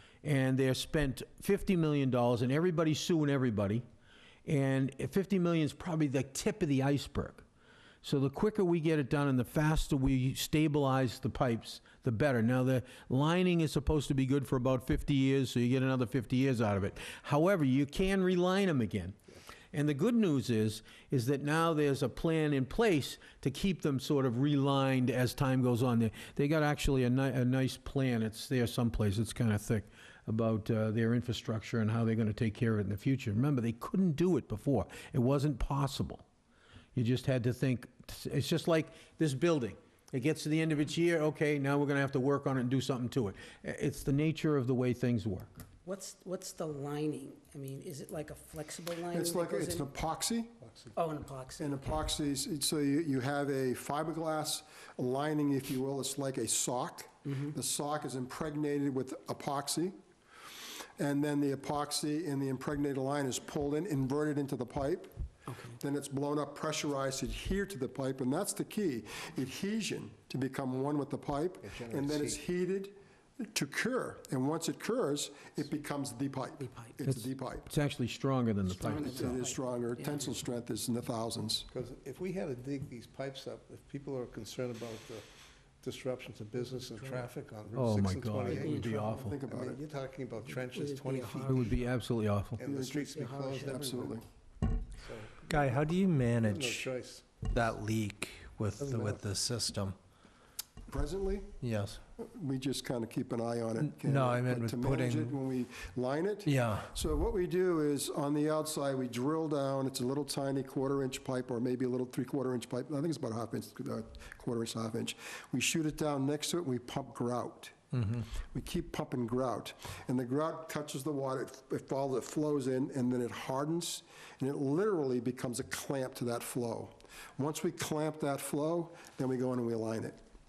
and they're spent $50 million, and everybody's suing everybody, and $50 million is probably the tip of the iceberg. So the quicker we get it done and the faster we stabilize the pipes, the better. Now, the lining is supposed to be good for about 50 years, so you get another 50 years out of it. However, you can reline them again. And the good news is, is that now there's a plan in place to keep them sort of relined as time goes on. They, they got actually a, ni- a nice plan, it's there someplace, it's kind of thick, about uh, their infrastructure and how they're going to take care of it in the future. Remember, they couldn't do it before. It wasn't possible. You just had to think, it's just like this building. It gets to the end of its year, okay, now we're going to have to work on it and do something to it. It's the nature of the way things work. What's, what's the lining? I mean, is it like a flexible lining? It's that like, goes it's an in? epoxy, Oh, an epoxy. and epoxies, so you, you have a fiberglass lining, if you will, it's like a sock. Mm-hmm. The sock is impregnated with epoxy, and then the epoxy in the impregnated line is pulled in, inverted into the pipe. Then it's blown up, pressurized, adhered to the pipe, and that's the key, adhesion, to become one with the pipe. And then it's heated to cure, and once it cures, it becomes the pipe. The pipe. It's the pipe. It's actually stronger than the pipe. It is stronger. Tensile strength is in the thousands. Because if we had to dig these pipes up, if people are concerned about the disruption to business and traffic on Oh, Route my 6 and God, it would 28. be awful. Think I about mean, it. you're talking about trenches It'd be 20 a feet It would be absolutely awful. and the streets be a hardship. closed everywhere. Absolutely. Guy, how do you No manage choice. that leak with, the- with the system? Presently, Yes. we just kind of keep an eye on N- it. Ken, no, I meant but with To manage it putting- when we line it. Yeah, So what we do is, on the outside, we drill down, it's a little tiny quarter-inch pipe, or maybe a little three-quarter-inch pipe, I think it's about a half inch, uh, quarter-inch, half-inch. We shoot it down next to it, we pump grout. Mm-hmm. We keep pumping grout, and the grout touches the water, it f- it falls, it flows in, and then it hardens, and it literally becomes a clamp to that flow. Once we clamp that flow, then we go in and we align it.